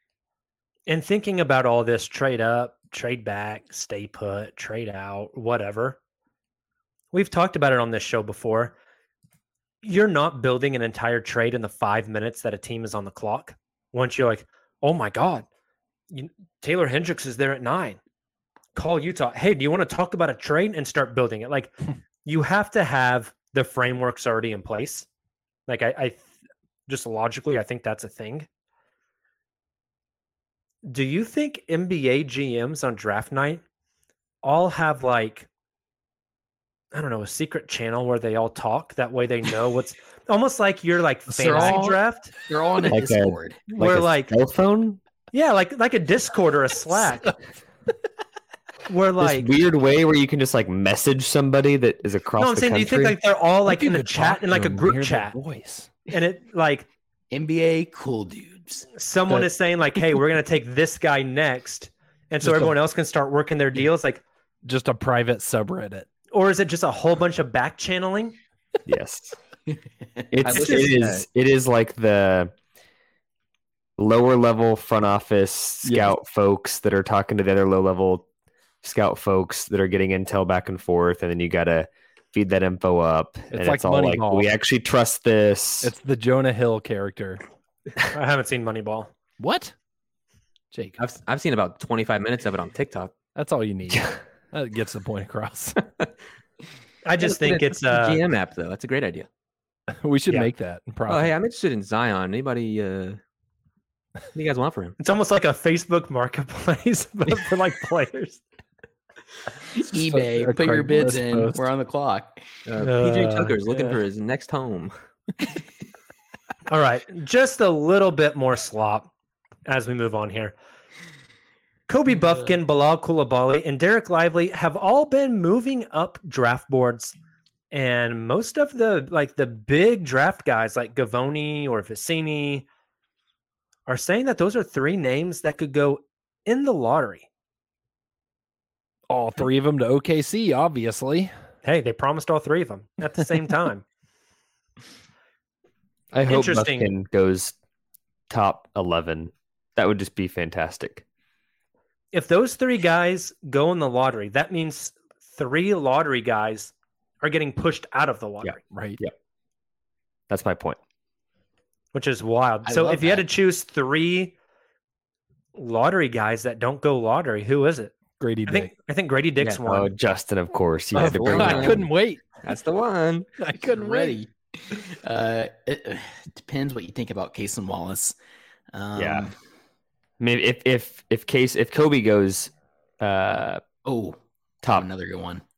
In thinking about all this trade up, trade back, stay put, trade out, whatever, we've talked about it on this show before. You're not building an entire trade in the five minutes that a team is on the clock. Once you're like, oh my God, you, Taylor Hendricks is there at nine. call Utah, hey, do you want to talk about a trade and start building it? Like you have to have the frameworks already in place. Like I, I th- just logically, I think that's a thing. Do you think NBA GMs on draft night all have like I don't know, a secret channel where they all talk. That way they know what's almost like you're like So they're fantasy all- draft. They're all in a Like a- Discord. We're like- cell phone. Yeah, like like a Discord or a Slack. where like this weird way where you can just like message somebody that is across no, I'm the saying do you country. think like they're all like in could a talk chat in to like a them, group hear their chat, voice. and it like NBA cool dudes. someone That- is saying like, "Hey, we're gonna take this guy next," and so Just a- everyone else can start working their deals. Like, Just a private subreddit. or is it just a whole bunch of back channeling? yes, I it's listened it to is it is like the lower level front office scout folks that are talking to the other low level scout folks that are getting intel back and forth, and then you gotta feed that info up. and like it's all like Moneyball. we actually trust this. It's the Jonah Hill character. I haven't seen Moneyball. What? Jake, I've I've seen about 25 minutes of it on TikTok. that's all you need. that gets the point across. I just think it's uh, GM app though. That's a great idea. we should Yeah. make that. Probably. Oh, hey, I'm interested in Zion. Anybody? Uh, what do you guys want for him? it's almost like a Facebook marketplace, but for like players. eBay, a put your bids Craigslist in. post. We're on the clock. Uh, PJ Uh, Tucker's looking yeah. for his next home. All right, just a little bit more slop as we move on here. Kobe Buffkin, Bilal Koulibaly, and Derek Lively have all been moving up draft boards, and most of the like the big draft guys like Gavoni or Vicini are saying that those are three names that could go in the lottery. all three of them to OKC, obviously. Hey, they promised all three of them at the same time. I hope Interesting. Buffkin goes top eleven. That would just be fantastic. if those three guys go in the lottery, that means three lottery guys are getting pushed out of the lottery, Right. That's my point. which is wild. I so love if you had to that. choose three lottery guys that don't go lottery, who is it? Grady I Dick. think I think Grady Dick's Yeah. one. Oh, Justin, of course, you Oh, had to bring course. him I up. couldn't wait. That's the one. I couldn't wait. Ready. Uh, it depends what you think about Case and Wallace. Um, Yeah. I mean, if if if case if Kobe goes uh Oh, top another good one.